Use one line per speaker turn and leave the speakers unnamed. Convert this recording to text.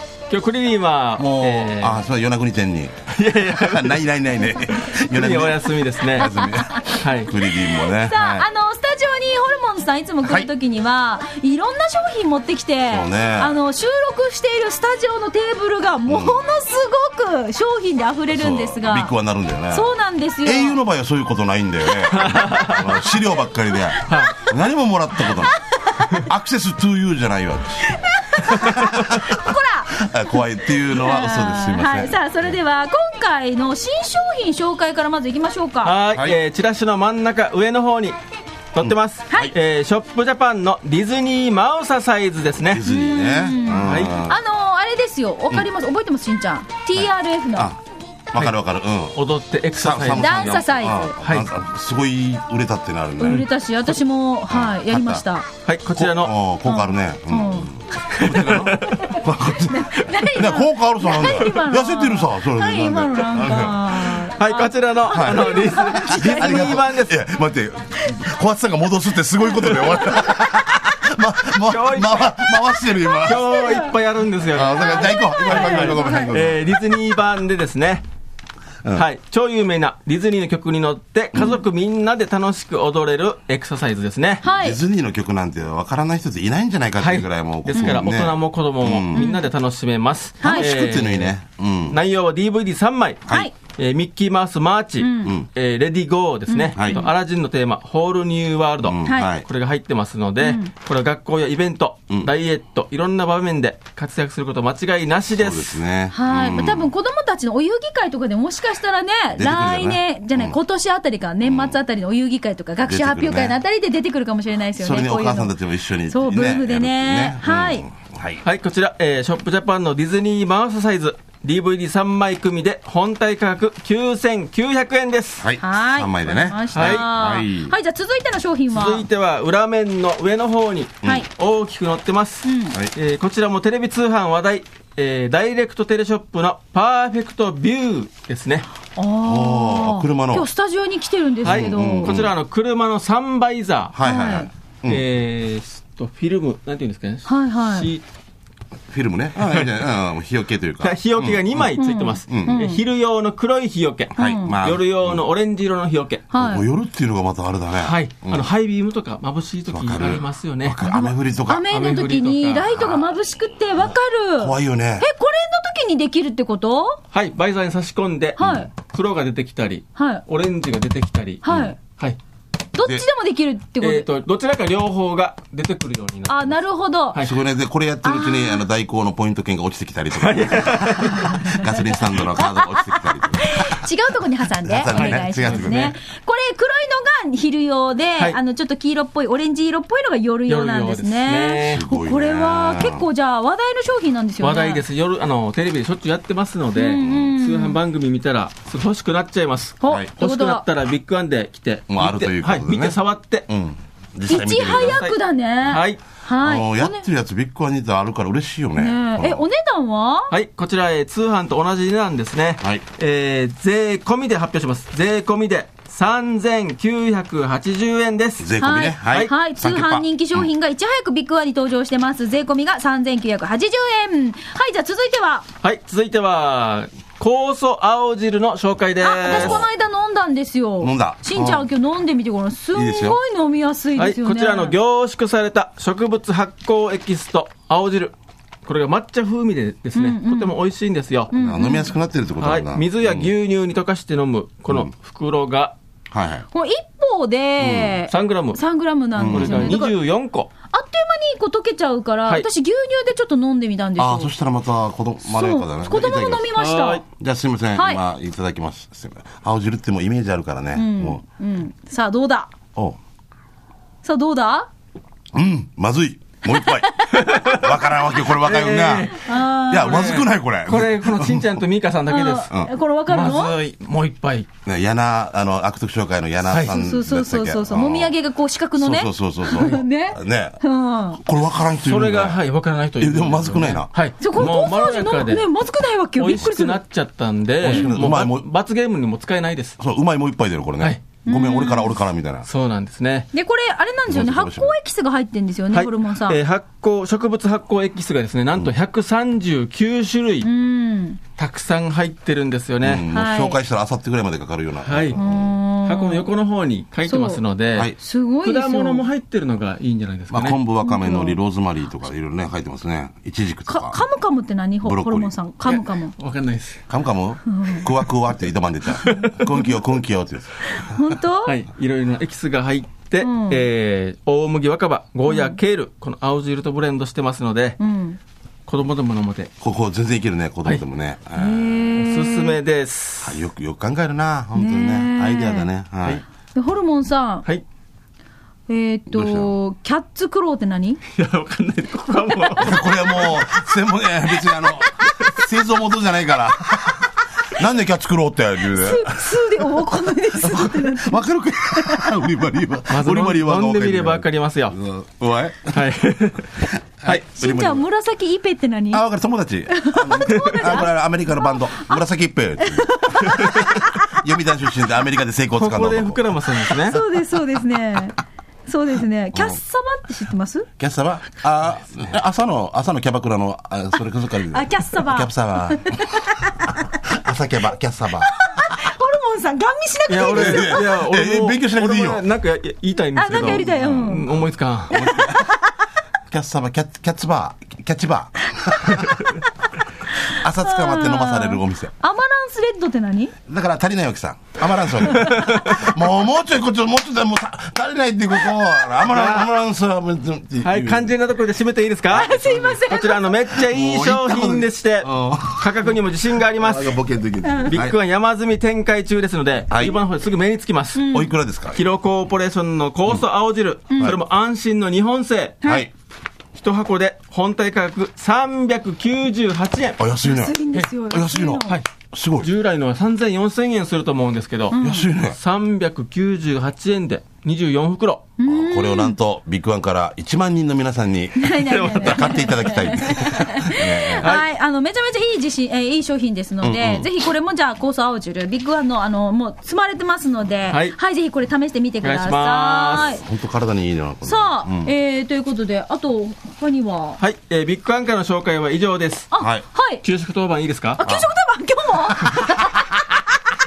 今日クリリンは、
もう、
えー
あそう夜なくに店に。
いやい や、
ないないない ね。
クリリンお
に
休みですね。
休み。
はい。
クリリンもね。
さあ、
はい
あのスタジオにホルモンさんいつも来るときには、い、ろんな商品持ってきて、
そうね
あの収録しているスタジオのテーブルがものすごく商品で溢れるんです
そう
が、
ビッグワンになるんだよね。
そうなんですよ。
英雄の場合はそういうことないんだよ ねあの資料ばっかりで何ももらったことないアクセス to you じゃないわこら 怖いっていうのは嘘ですすいませ
は
ん、
い、さあそれでは今回の新商品紹介からまずいきましょうか。
はい、
はい
えーチラシの真ん中、上の方に。載ってます、
はい
えーショップジャパンのディズニーマウササイズです
デ
ね
ィズニーねうん
はい
あのあれですよ、わかります、覚えてますしんちゃん。TRF の
あわかるわかるうん
踊ってエクササイズ
ダンササイズ
はい
ズすごい売れたってなる
売れ
ね
たし、私もはいやりました。
はいこちらの
こ効果あるねう
うんん。何
ね効果あるさな
何
んだ
今の
痩せてるさそれで
何今のなんか。
はいこちらの,、あ のリズディズニー版です
いや待って小松さんが戻すってすごいことで終わった、 まま
今日いっ
ま回してる今あ
今日いっぱいあるんですよね
だからじゃあ行こう行こう行こう行こう行こう行こう
えーディズニー版でですね、はい、超有名なディズニーの曲に乗って家族みんなで楽しく踊れるエクササイズですね、
は
デ
い
ィ。ズニーの曲なんてわからない人っていないんじゃないかっていうぐらいもう、
ですから大人も子供もみんなで楽しめます、
はい
楽しくっていうのいいね、うん
内容は DVD3 枚、
はい
えーミッキーマウスマーチ、えーレディーゴーですね、
うんはい
とアラジンのテーマ、ホールニューワールド、
うん
はい
これが入ってますので、これは学校やイベント、
ん
ダイエット、いろんな場面で活躍すること間違いなしで
そうです
す。
ね
はい、
うん
まあ多分子供たちのお遊戯会とかでもしかしたらね、
出てくるんじゃない
来年じゃない、
うん
今年あたりか、年末あたりのお遊戯会とか、学習発表会のあたりで出てくるかもしれないですよ
そ
ね、
れにお
こういうの
母さんたちも一緒に、ね、
そうブームでね
やるってう
はい
うんはい
はい、こちら、えーショップジャパンのディズニーマウスサイズ、DVD3 枚組で本体価格9900円です。
はい、
はい、
3枚でね
わかりました
はい
はい、はいじゃあ続いての商品は。
続いては裏面の上の方に
はい
大きく載ってます、
ん
はい
えーこちらもテレビ通販話題、えーダイレクトテレショップのパーフェクトビューですね、
あー
車の
今日スタジオに来てるんです
はい
けど、
こちらあの車のサンバイザー、
はいはいは
はい
い、うん
えーっとフィルムなんていうんですかね、
はいはい
シ
フィルムね、はいはいうん、日よけというか
ー日よけが2枚ついてます、
ん
えー昼用の黒い日よけ、
はいまあ
夜用のオレンジ色の日よけ、
はい
もう夜っていうのがまたあれだね。
はい
うん
あのハイビームとか眩しい時
わかる
ありますよね
わかる雨降りとか。
雨の時
雨降り
に
とか
ライトが眩しくてわかる。
怖いよ
え、
ね
こ。れの時にできるってこと
はい、バイザーに差し込んで、
はい
黒が出てきたり、
はい
オレンジが出てきたり、
はい
はい
どっちでもできるって
え
こと
ー、とどちらか両方が出てくるようになる
あ、なるほど。
はい
そこねでこれやってるうちにあの代行のポイント券が落ちてきたりとか、ガソリンスタンドのカードが落ちてきたりとか。
違うとこに挟んで
挟
お
んでね
願いし
違
ま
うと
す
こね
ね。これ黒いのが昼用で、
はい
あのちょっと黄色っぽい、オレンジ色っぽいのが夜用なんですね。
夜用ですね
これは
すごいね
結構じゃあ話題の商品なんですよね。
話題です夜あのテレビでしょっちゅうやってますので、通販番組見たらすぐ欲しくなっちゃいます
お。
はい
というこ
欲しく
と
なっ
は
たらビッグワンで来て
もうある
見て
ということでね
はい、見て触って、
うん。実
いち
ください
早くだね。
はい
あ
はい。
の
お
や
ね
ってるやつビッグワンにいたらあるから嬉しいよね。
ねええ、お値段は
はいこちら、えー通販と同じ値段ですね、
はい
えー税込みで発表します税込みで3980円です
税込みね。
はい、はい通販人気商。
30%
品がいち早くビッグワンに登場してます。税込みが3980円。はい、じゃあ続いては、
はい、続いては、酵素青汁の紹介です。
あ、私この間飲んだんですよ。
飲んだ
しんちゃんは今日飲んでみてごらん。すんごい
いですよ
飲みやすい
はい、
ですよね。
こちらの凝縮された植物発酵エキスと青汁。これが抹茶風味でですね、とても美味しいんですよ。
あ飲みやすくなってるってこと
は
だ
い
な。、
水や牛乳に溶かして飲む、この袋が
はいはい。
これ一方で、
3グラム。こ
3グラムなんで
れ
すよ
が
ね。だからあっという
24個。
間にこう溶けちゃうから、
はい
私牛乳でちょっと飲んでみたんですよ。
ああそしたらまた子供まろやかだね。
そう子供も飲みまし
は
た
い。
じゃあすいません。
はい
今いただきます。すいません青汁ってもうイメージあるからね。も
うん。さあどうだ
うおう
さあどうだ
うんまずいもう一杯。 わからんわけよこれ若い女。
え
いや、まずくないこれ。
これ、このしんちゃんとミカさんだけです。
あーこれわかるの、
まずい、もう一杯。
ね、柳、あの、悪徳商会の柳さん
そうそうそうそうそう、もみあげがこう四角のね。
そうそうそうそうそ う。
ね
ね。
うん。
これ分からん人いる
そ
んだ
れ
よ
が、はい、わからない人いる
え
ん
でもまずくないな
はい。
じゃあこの
も
コ
う
ーンソージ
まろや
の
かで
ね、まずくないわけよ。び
美
っ
味
く
し
りす
く
る。
なっちゃったんで
美味しくな、
もう
うまいも
ば
う
罰ゲームにも使えないです。
そう、うまいもう一杯出る、これね。
はい
ごめん、俺から、俺から、みたいな。
そうなんですね。
で、これ、あれなんですよね、
どうぞ
発酵エキスが入ってるんですよね、
はい
ホルモンさん。
えー発酵、植物発酵エキスがですね、なんと139種類、
うん。
たくさん入ってるんですよ
うん
ね。
もう
はい
紹介したらあさってぐらいまでかかるような。
はい。箱の横の方に書いてますので、
はい
すごいですよ。
果物も入ってるのがいいんじゃないです
ま
か
あ、
ね。
昆布、わかめ、海苔、ローズマリーとか、いろいろね、書いてますね。いちじくと
か
か。
カムカムって何ホ
ブロッ
ホ
コリー
ルモンさん。カムカム。
わかんないです。
カムカムくわくわって板まん でた。くんきよ、くんきよって言う。
本当、
はい。いろいろなエキスが入って、
うん
えー大麦、若葉、ゴーヤ、ケール、この青汁とブレンドしてますので、
うん。
子供どものもで、
ここ全然いけるね、子供でもね。
へ
うん
お
ー
すすめです。
よく、よく考えるな、本当に
ねえ
ね。アイデアだね。は
はい
い。
でホルモンさん、
はい。
えーっ
どうした
と、キャッツクロウって何
いや、わかんない。ここはもう、
これはもう、専門、え別にあの、製造元じゃないから。なんでキャッチクローって言うね。
すで、おかんないですってなって。
わかるか オリバリーは。
まず
オリバリーは
飲んでみればわかりますよ。
うんおい
はい。はい。
しんちゃん、紫イペって何
あ、わかる、友達。あ、これアメリカのバンド。紫一平。読谷出身でアメリカで成功をつ
こ
かんだ
こで
男。
膨らますんですね。
そうです、そうですね。そうですね。キャッサバって知ってます
キャッサバあ、朝の、朝のキャバクラの、あそれこそか
あキャッサバ
キャッサバ。朝キャバ、キャッサバ。
ホルモンさん、ガン見し
い
な
や、
くていい
俺、
です
い
よ。
や、
え
俺
え
も、
勉強しなくていいよ
俺もなんかやや言いたいんですけど。
あなんかやりたいうん
う思いつかん。
キャッサバ、キャッキャッツバー、キャッチバー。朝捕まって飲まされるお店。
アマランスレッドって何
だから足りないわけさん。アマランスはねもう、もうちょい、こっち、もうちょい、もうさ足りないっていうことを、アマランアマランスは、もうずってう
はい、肝心なところで締めていいですか
すいません
こちら、あの、めっちゃいい商品でして、
もう言った
価格にも自信がありま
あ
す
の。ボケの時に。
ビッグ
は
ワン山積み展開中ですので、
はい
売り場の方ですぐ目につきます。
いおいくらですか
キロコーポレーションの酵素青汁、それも安心の日本製、
はい。
一箱で本体価格398円。
あ、安いね。
安いんですよ。
あ安いの。
はい。
すごい。
従来のは3000、4000円すると思うんですけど、
安いね。
398円で24袋。
これをなんと、ビッグワンから1万人の皆さんに、
ないないないない
買っていただきたい。
はい、あのめちゃめちゃいい自信、えーいい商品ですので、ぜひこれもじゃあ、酵素青汁、ビッグワンのあのもう積まれてますので、は、
はいい
ぜひこれ、試してみてくだ
お願
さ
い
い。
本当体にいいな、これ
さあ、えーということで、あと、他には、
はい、えービッグアンカーの紹介は以上です。
あは
はいい、
給食当番いいですか
あ給食当番、今日も